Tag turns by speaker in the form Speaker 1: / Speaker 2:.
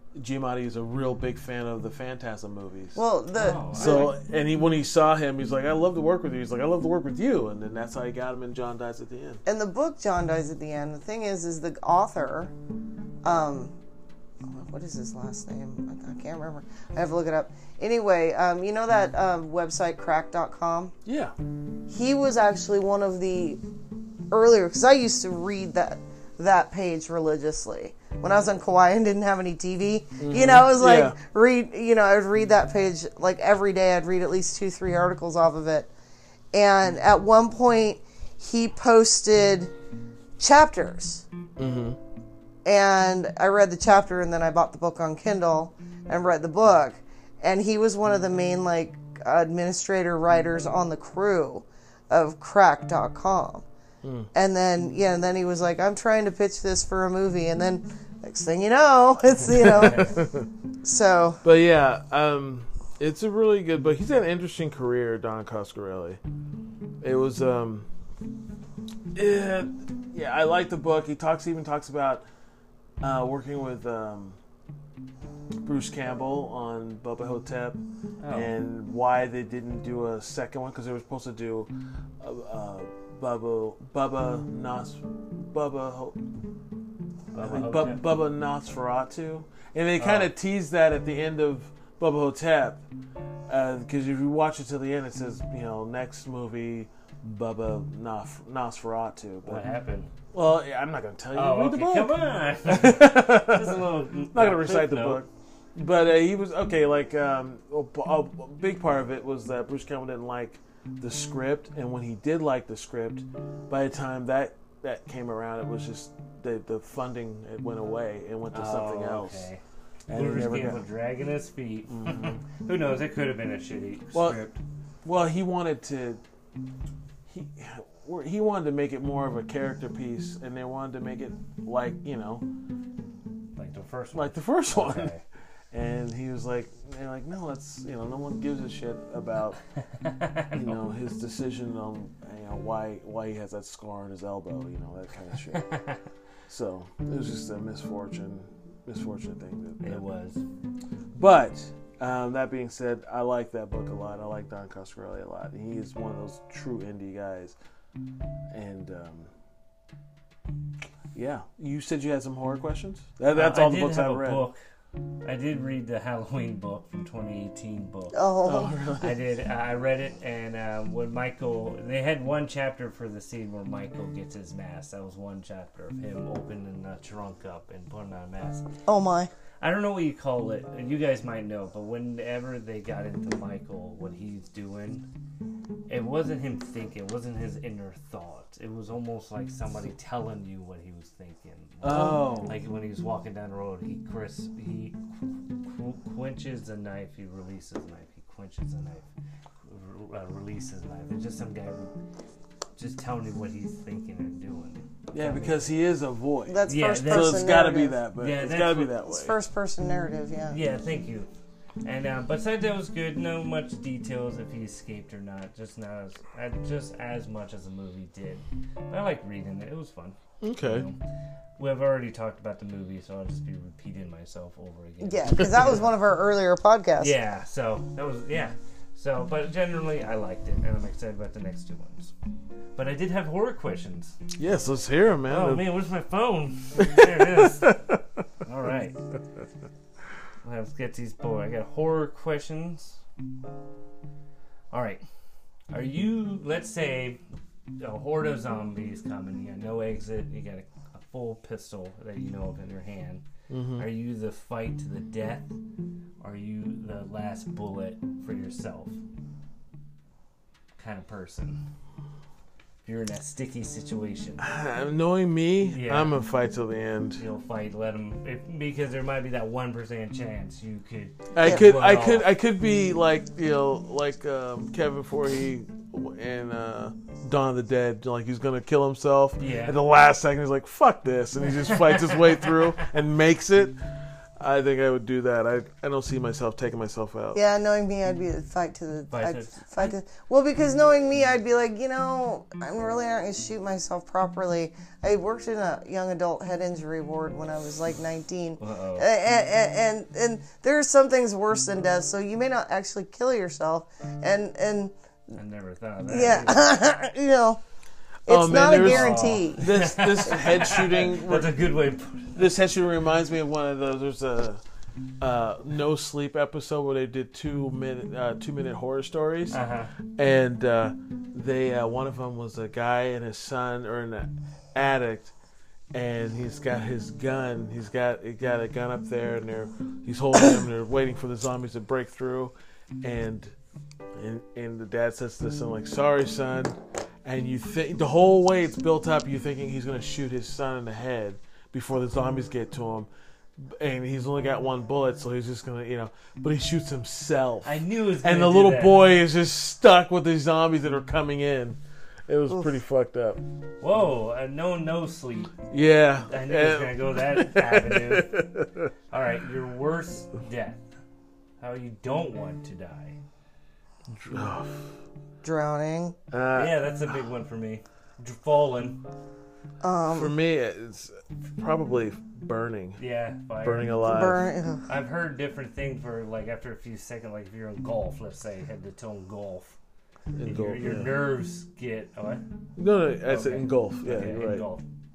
Speaker 1: Giamatti is a real big fan of the Phantasm movies.
Speaker 2: well, the
Speaker 3: Oh, I like-
Speaker 1: so and he when he saw him, he's like, "I love to work with you." He's like, "I love to work with you," and then that's how he got him in John Dies at the End.
Speaker 2: and the book John dies at the end. The thing is, is the author, um, what is his last name? I, I can't remember. I have to look it up. Anyway, um, you know that um, website crack.com?
Speaker 1: Yeah.
Speaker 2: He was actually one of the earlier because I used to read that that page religiously when I was on Kauai and didn't have any TV. You know, it was like
Speaker 1: Yeah.
Speaker 2: read. You know, I would read that page like every day. I'd read at least two, three articles off of it. And at one point, he posted chapters, and I read the chapter, and then I bought the book on Kindle and read the book. And he was one of the main like administrator writers on the crew of Crack.com.
Speaker 1: Hmm.
Speaker 2: And then yeah, and then he was like, "I'm trying to pitch this for a movie," and then next thing you know, it's you know. so
Speaker 1: But yeah, um, It's a really good book. He's had an interesting career, Don Coscarelli. It was, um, it, yeah, I like the book. He talks, he even talks about uh, working with um, Bruce Campbell on Bubba Hotep
Speaker 3: Oh.
Speaker 1: and why they didn't do a second one because they were supposed to do uh, uh, Bubba Bubba Nos Bubba Ho- I think Bu-
Speaker 3: Hotep.
Speaker 1: Bubba Nosferatu, and they
Speaker 3: Oh.
Speaker 1: kind of teased that at the end of Bubba Hotep because if you watch it till the end, it says you know next movie Bubba Nof- Nosferatu.
Speaker 3: What
Speaker 1: But
Speaker 3: happened?
Speaker 1: well, yeah, I'm not gonna tell you.
Speaker 3: Oh,
Speaker 1: Read
Speaker 3: okay.
Speaker 1: the book.
Speaker 3: Come on. Just a little.
Speaker 1: I'm not gonna recite the book. But uh, he was okay. Like um, a, a big part of it was that Bruce Campbell didn't like the script, and when he did like the script, by the time that that came around, it was just the the funding it went away and went to something else.
Speaker 3: Oh, Okay.
Speaker 1: And he
Speaker 3: Bruce
Speaker 1: never
Speaker 3: Campbell
Speaker 1: got-
Speaker 3: dragging his feet. Who knows? It could have been a shitty
Speaker 1: Well-
Speaker 3: script.
Speaker 1: Well, he wanted to he he wanted to make it more of a character piece, and they wanted to make it like you know
Speaker 3: Like the first one.
Speaker 1: like the first one.
Speaker 3: Okay.
Speaker 1: And he was like, they're like, no, that's you know, no one gives a shit about you know his decision on you know why why he has that scar on his elbow, you know that kind of shit. so it was just a misfortune, misfortunate thing. That,
Speaker 3: It was.
Speaker 1: But um, that being said, I like that book a lot. I like Don Coscarelli a lot. He is one of those true indie guys. And um, yeah, you said you had some horror questions. That, that's
Speaker 3: Uh,
Speaker 1: all
Speaker 3: I
Speaker 1: the
Speaker 3: did
Speaker 1: books
Speaker 3: have
Speaker 1: I've
Speaker 3: a
Speaker 1: read.
Speaker 3: Book. I did read the Halloween book from 2018 book.
Speaker 2: Oh,
Speaker 3: I did. uh, I read it, and um, when Michael, they had one chapter for the scene where Michael gets his mask. That was one chapter of him opening the trunk up and putting on a mask.
Speaker 2: oh my.
Speaker 3: I don't know what you call it. You guys might know, but whenever they got into Michael, what he's doing, it wasn't him thinking. It wasn't his inner thoughts. It was almost like somebody telling you what he was thinking.
Speaker 1: Oh.
Speaker 3: Like when he was walking down the road, he crisp, he qu- qu- quenches the knife. He releases the knife. He quenches the knife. r- Uh, releases the knife. It's just some guy just telling you what he's thinking and doing.
Speaker 1: Yeah, because he is a void.
Speaker 2: That's
Speaker 3: Yeah,
Speaker 2: first
Speaker 3: that's-
Speaker 2: person.
Speaker 1: so it's got to be
Speaker 2: narrative.
Speaker 1: that, but
Speaker 3: Yeah,
Speaker 1: it's
Speaker 3: that's
Speaker 1: got to be
Speaker 3: what-
Speaker 1: that way.
Speaker 2: It's first person narrative, yeah.
Speaker 3: Yeah, thank you. And uh, besides, that was good. No much details if he escaped or not. Just not as uh, just as much as the movie did. But I like reading it. It was fun.
Speaker 1: okay.
Speaker 3: We have already talked about the movie, so I'll just be repeating myself over again.
Speaker 2: Yeah, because that was one of our earlier podcasts.
Speaker 3: Yeah. So that was yeah. So, but generally, I liked it, and I'm excited about the next two ones. But I did have horror questions.
Speaker 1: Yes, let's hear him, man.
Speaker 3: Oh man, where's my phone? There it is. All right. Let's get these boy. I got horror questions. All right. Are you? Let's say a horde of zombies coming. You got no exit. You got a, a full pistol that you know of in your hand. Are you the fight to the death? Are you the last bullet for yourself? Kind of person. If you're in that sticky situation.
Speaker 1: Uh, Knowing me,
Speaker 3: Yeah.
Speaker 1: I'm gonna fight till the end.
Speaker 3: you'll fight. Let them if, because there might be that one percent chance you could.
Speaker 1: I
Speaker 2: Yeah.
Speaker 1: could,
Speaker 3: Well-
Speaker 1: I could, I could be like you know, like um, Kevin Forhey in uh, Dawn of the Dead. Like he's gonna kill himself.
Speaker 3: Yeah.
Speaker 1: At the last second, he's like, "Fuck this," and he just fights his way through and makes it. I think I would do that. I, I don't see myself taking myself out.
Speaker 2: Yeah, knowing me, I'd be the fight to the
Speaker 3: Mm-hmm. Fight
Speaker 2: I'd
Speaker 3: to- Mm-hmm.
Speaker 2: fight to. Well, because knowing me, I'd be like, you know, I'm really not gonna shoot myself properly. I worked in a young adult head injury ward when I was like 19,
Speaker 3: Uh-oh.
Speaker 2: A- a- a- and, and there are some things worse than death. So you may not actually kill yourself, and and
Speaker 3: I never thought of that.
Speaker 2: yeah, you know, it's
Speaker 1: Oh, man,
Speaker 2: not a
Speaker 1: there's-
Speaker 2: guarantee.
Speaker 1: This this head shooting
Speaker 3: that's a good way. to put it.
Speaker 1: This actually reminds me of one of those. There's a uh, no sleep episode where they did two minute uh, two minute horror stories,
Speaker 3: Uh-huh.
Speaker 1: and uh, they uh, one of them was a guy and his son or an addict, and he's got his gun. He's got he got a gun up there, and they're he's holding him. and They're waiting for the zombies to break through, and and and the dad says to the son like, "Sorry, son," and you think the whole way it's built up, you thinking he's gonna shoot his son in the head before the zombies get to him. And he's only got one bullet, so he's just gonna, you know. But he shoots himself
Speaker 3: I knew it was.
Speaker 1: and
Speaker 3: gonna
Speaker 1: the
Speaker 3: do
Speaker 1: little
Speaker 3: that.
Speaker 1: boy is just stuck with these zombies that are coming in. It was pretty fucked up.
Speaker 3: Whoa! Uh, no, no sleep.
Speaker 1: Yeah.
Speaker 3: I knew it was
Speaker 1: Uh,
Speaker 3: gonna go that avenue. All right, your worst death. how you don't want to die.
Speaker 2: Drowning.
Speaker 1: Uh,
Speaker 3: Yeah, that's a big one for me. D- Fallen.
Speaker 1: for me, it's probably burning,
Speaker 3: Yeah, fire.
Speaker 1: burning alive.
Speaker 2: Burn.
Speaker 3: I've heard different things for like after a few seconds, like if you're in golf, let's say head to toe in golf, your,
Speaker 1: Engulf,
Speaker 3: your
Speaker 1: yeah.
Speaker 3: nerves get oh, what?
Speaker 1: No, no, I said
Speaker 3: Okay.
Speaker 1: engulf. Yeah,
Speaker 3: Okay,
Speaker 1: you're right. Oh.
Speaker 3: in golf.